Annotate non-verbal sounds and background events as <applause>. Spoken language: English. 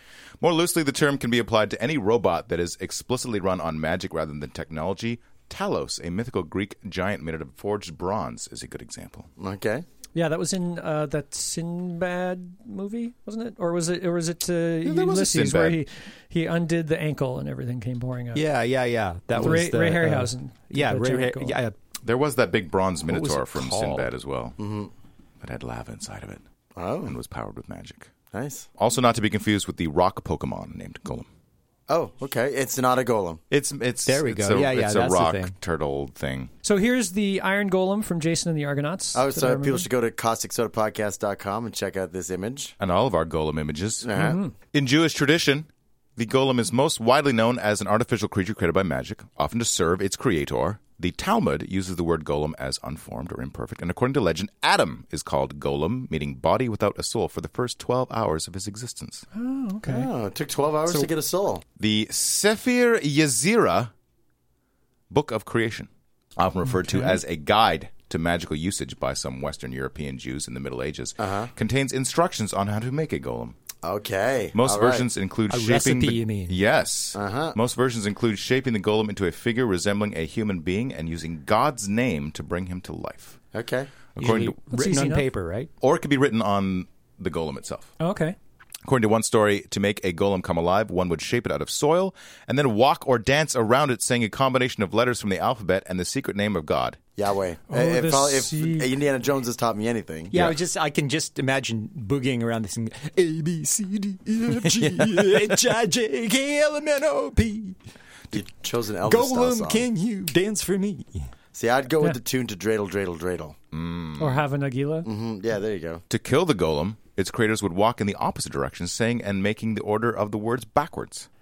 More loosely, the term can be applied to any robot that is explicitly run on magic rather than technology. Talos, a mythical Greek giant made out of forged bronze, is a good example. okay. Yeah, that was in uh, that Sinbad movie, wasn't it? Or was it? Or was it uh, there was a Ulysses where he Sinbad. he undid the ankle and everything came pouring out? Yeah, yeah, yeah. That was Ray- the, Ray uh, Harryhausen. yeah, The Ray, giant Har- golem. yeah, There was that big bronze was minotaur it from called? Sinbad as well, mm-hmm. that had lava inside of it and Oh, was powered with magic. nice. Also, not to be confused with the rock Pokemon named Golem. Oh, okay. It's not a golem. It's it's There we it's go. A, Yeah, yeah, It's a that's the rock thing. turtle thing. So here's the Iron Golem from Jason and the Argonauts. Oh, that I so remember. people should go to causticsodapodcast.com and check out this image. and all of our golem images. In Jewish tradition, the golem is most widely known as an artificial creature created by magic, often to serve its creator. The Talmud uses the word golem as unformed or imperfect, and according to legend, Adam is called golem, meaning body without a soul, for the first 12 hours of his existence. Oh, it took 12 hours to get a soul. The Sefer Yezira, Book of Creation, often referred to as a guide to magical usage by some Western European Jews in the Middle Ages, contains instructions on how to make a golem. Okay. Most All right. versions include A shaping recipe, the, you mean? Yes. Uh-huh. Most versions include shaping the golem into a figure resembling a human being and using God's name to bring him to life. Okay. According Usually to, written easy on enough. paper, right? or it could be written on the golem itself. Oh, okay. According to one story, to make a golem come alive, one would shape it out of soil and then walk or dance around it saying a combination of letters from the alphabet and the secret name of God. Yahweh. Eh, Oh, if, the if- if sea- Indiana Jones has taught me anything, Yeah, I just I can just imagine boogieing around this thing. A B C D E F <laughs> G H I J K L M N O P. you chose Oh, an Elvis style song. Golem, can you dance for me? See, I'd go Yeah. with the tune to Dreidel, Dreidel, Dreidel. Or have an Aguila. Mm, yeah, there you go. To kill the golem, its creators would walk in the opposite direction, saying and making the order of the words backwards.